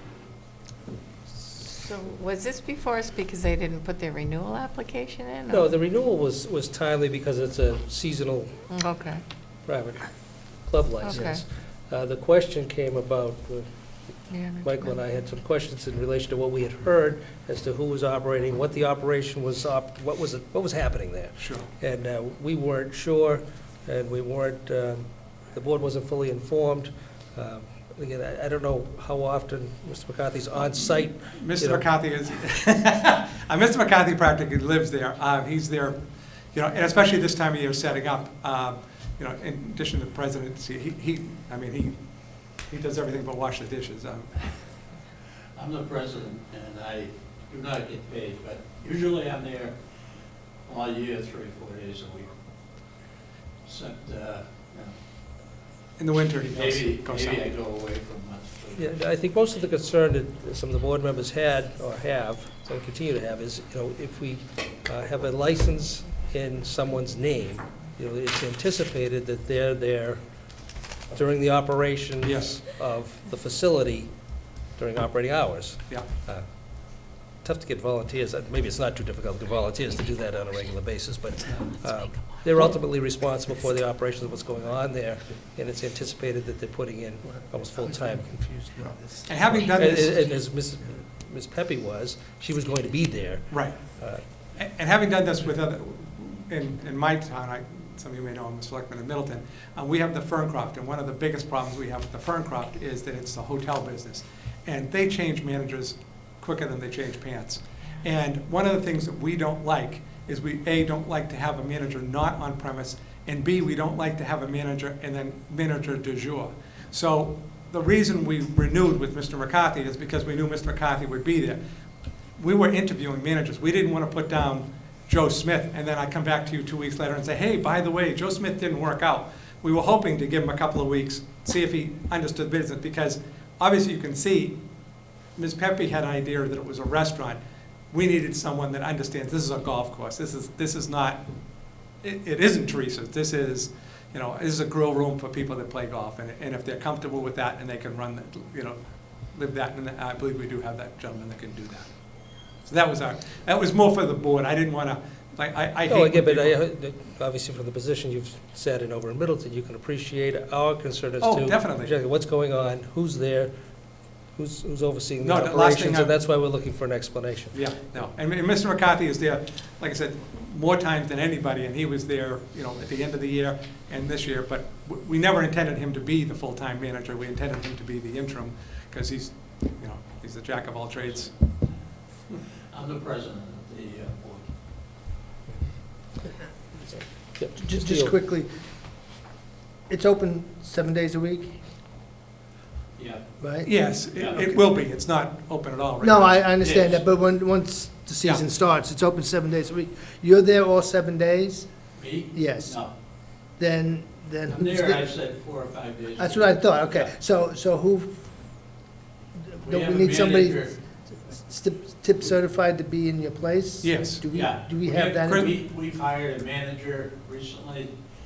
So was this before us because they didn't put their renewal application in? or- No, the renewal was, was timely because it's a seasonal Okay, private club license. Uh, The question came about, uh, yeah. Michael and I had some questions in relation to what we had heard as to who was operating, what the operation was, op- what was, it- what was happening there. Sure. And uh, we weren't sure, and we weren't, um, the board wasn't fully informed. Um, Again, I I don't know how often Mr. McCarthy's on-site, You Mr. know. McCarthy is, uh, Mr. McCarthy practically lives there. Uh, He's there, you know, and especially this time of year, setting up, um, you know, in addition to the presidency, he, he, I mean, he, he does everything but wash the dishes. Um, I'm the president, and I do not get paid, but usually I'm there all year, three, four days a week. Except, uh, In the winter, he you know, goes, maybe, goes maybe I out. go away for months. Yeah, I think most of the concern that some of the board members had or have, and continue to have, is, you know, if we uh, have a license in someone's name, you know, it's anticipated that they're there during the operations Yes. of the facility during operating hours. Yeah. Uh, Tough to get volunteers, uh, maybe it's not too difficult to get volunteers to do that on a regular basis, but um, they're ultimately responsible for the operations of what's going on there, and it's anticipated that they're putting in almost full-time confused about this. And having done and and- this, and as Ms. Ms. Pepe was, she was going to be there. right, Uh, And and having done this with other, in, in my town, I, some of you may know, I'm a selectman in Middleton, uh, we have the Ferncroft, and one of the biggest problems we have with the Ferncroft is that it's the hotel business. And they change managers quicker than they change pants. And one of the things that we don't like is we, A, don't like to have a manager not on premise, and B, we don't like to have a manager and then manager de jour. So the reason we renewed with Mr. McCarthy is because we knew Mr. McCarthy would be there we were interviewing managers. We didn't want to put down Joe Smith, and then I come back to you two weeks later and say, hey, by the way, Joe Smith didn't work out. We were hoping to give him a couple of weeks, see if he understood business, because obviously you can see, Ms. Pepe had an idea that it was a restaurant. We needed someone that understands, this is a golf course, this is, this is not, it, it isn't Teresa's, this is, you know, this is a grill room for people that play golf, and, and if they're comfortable with that and they can run, that, you know, live that, and I believe we do have that gentleman that can do that. So that was our, that was more for the board, I didn't want to, like, I, I hate. No, again, when but Oh, I, people- uh, obviously from the position you've sat in over in Middleton, you can appreciate our concern as to. Oh, definitely. exactly What's going on, who's there, who's, who's overseeing the No, the last thing operations, I- and that's why we're looking for an explanation. Yeah, no, and and Mr. McCarthy is there, like I said, more times than anybody, and he was there, you know, at the end of the year and this year, but w- we never intended him to be the full-time manager, we intended him to be the interim, because he's, you know, he's the jack of all trades. I'm the president of the uh, board. Yeah, Just, the- just quickly, it's open seven days a week, Yeah, right? Yes, it it will be, it's not open at all right No, now. I, I understand Yes. that, but when, once the Yeah. season starts, it's open seven days a week. You're there all seven days, me? Yes. No, then, then. I'm who's there, the- I said four or five days. a That's week. what I thought, okay. Yeah. So, so who, We don't have a we need somebody manager. stip- tip certified to be in your place? Yes. Do we, Yeah. do we have that? in- We, we've hired a manager recently.